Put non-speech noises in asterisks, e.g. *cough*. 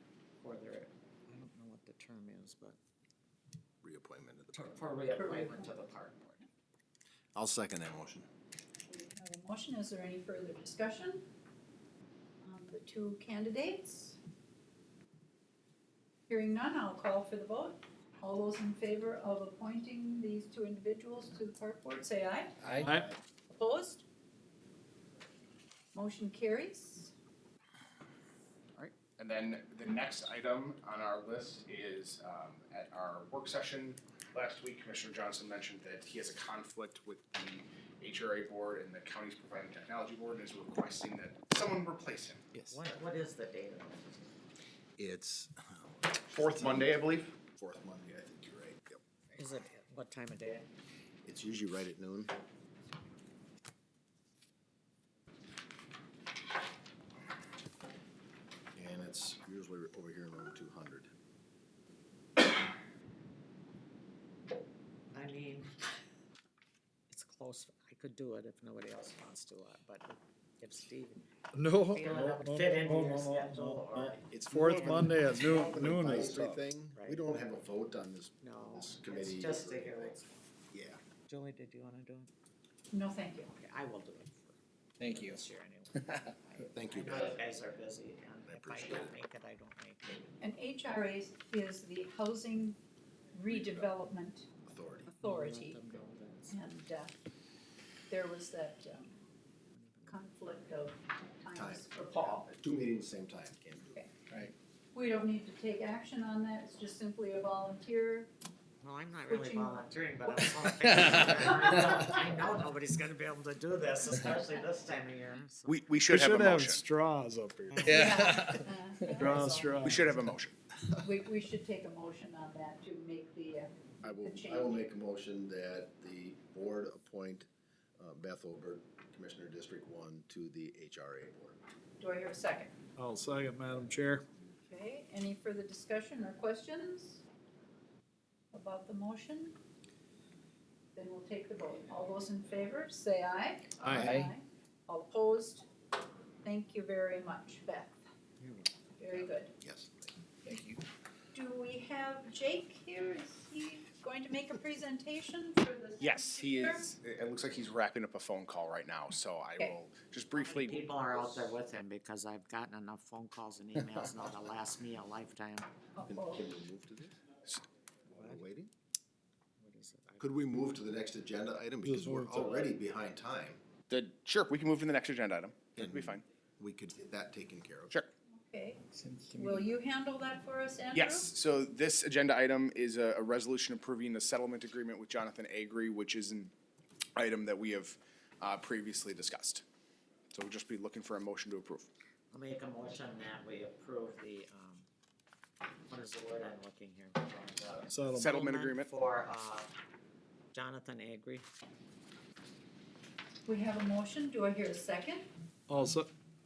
For their, Um, I don't know what the term is, but reappointment of the. ter- for reappointment to the park board. I'll second that motion. We have a motion, is there any further discussion on the two candidates? Hearing none, I'll call for the vote. All those in favor of appointing these two individuals to the park board, say aye. Aye. Opposed? Motion carries. And then the next item on our list is um, at our work session last week, Commissioner Johnson mentioned that he has a conflict with the HRA board and the county's providing technology board and is requesting that someone replace him. Yes. What, what is the date of it? It's um, Fourth Monday, I believe. fourth Monday, I think you're right. Yep. Is it, what time of day? It's usually right at noon. And it's usually over here in room two hundred. I mean, it's close, I could do it if nobody else wants to, uh, but if Steve, No. feeling it would fit into no, no, your no, schedule no. or, It's more Fourth of an- Monday at noon, more of an noon is advisory tough. thing. We Right. don't have a vote on this, no, this it's committee. just or to hear anything. what's. Yeah. Julie, did you wanna do it? No, thank you. Okay, I will do it for. Thank you. This year anyway. Thank you, I know guys. you guys are busy and I if I appreciate don't it. make it, I don't make it. And HRA is the Housing Redevelopment Authority. Authority. Let them know that's- And uh, there was that um, conflict of times for Paul. Two meetings same time, can't do it. We don't need to take action on that, it's just simply a volunteer. Well, I'm not really Switching- volunteering, but I'm *laughs* helping. I know nobody's gonna be able to do this, especially this time of year, so. We, we We should have a should have motion. straws up here. Yeah. Draw Uh, a straw. We should have a motion. We, we should take a motion on that to make the, uh, I will, The I will change. make a motion that the board appoint uh, Beth Olberg, Commissioner District One, to the HRA board. do I hear a second? I'll second, Madam Chair. Okay, any further discussion or questions about the motion? Then we'll take the vote. All those in favor, say aye. Aye. All opposed? Thank you very much, Beth. Very good. Yes. Thank you. Do we have Jake here? Is he going to make a presentation for the? Yes, he speaker? is. It it looks like he's wrapping up a phone call right now, so I Okay. will just briefly. People are out there with him because I've gotten enough phone calls and emails now to last me a lifetime. Can Uh-oh. can we move to this? While we're waiting? What is it? I- Could we move to the next agenda item? Because we're move to it. already behind time. The, sure, we can move to the next agenda item. It'll be And fine. We could get that taken care of. Sure. Okay, Seems to me- will you handle that for us, Andrew? Yes, so this agenda item is a, a resolution approving the settlement agreement with Jonathan Agri, which is an item that we have, uh, previously discussed. So we'll just be looking for a motion to approve. I'll make a motion that we approve the, um, what is the word I'm looking here? for? The Settle. Settlement agreement. For, uh, Jonathan Agri. We have a motion. Do I hear a second? I'll se-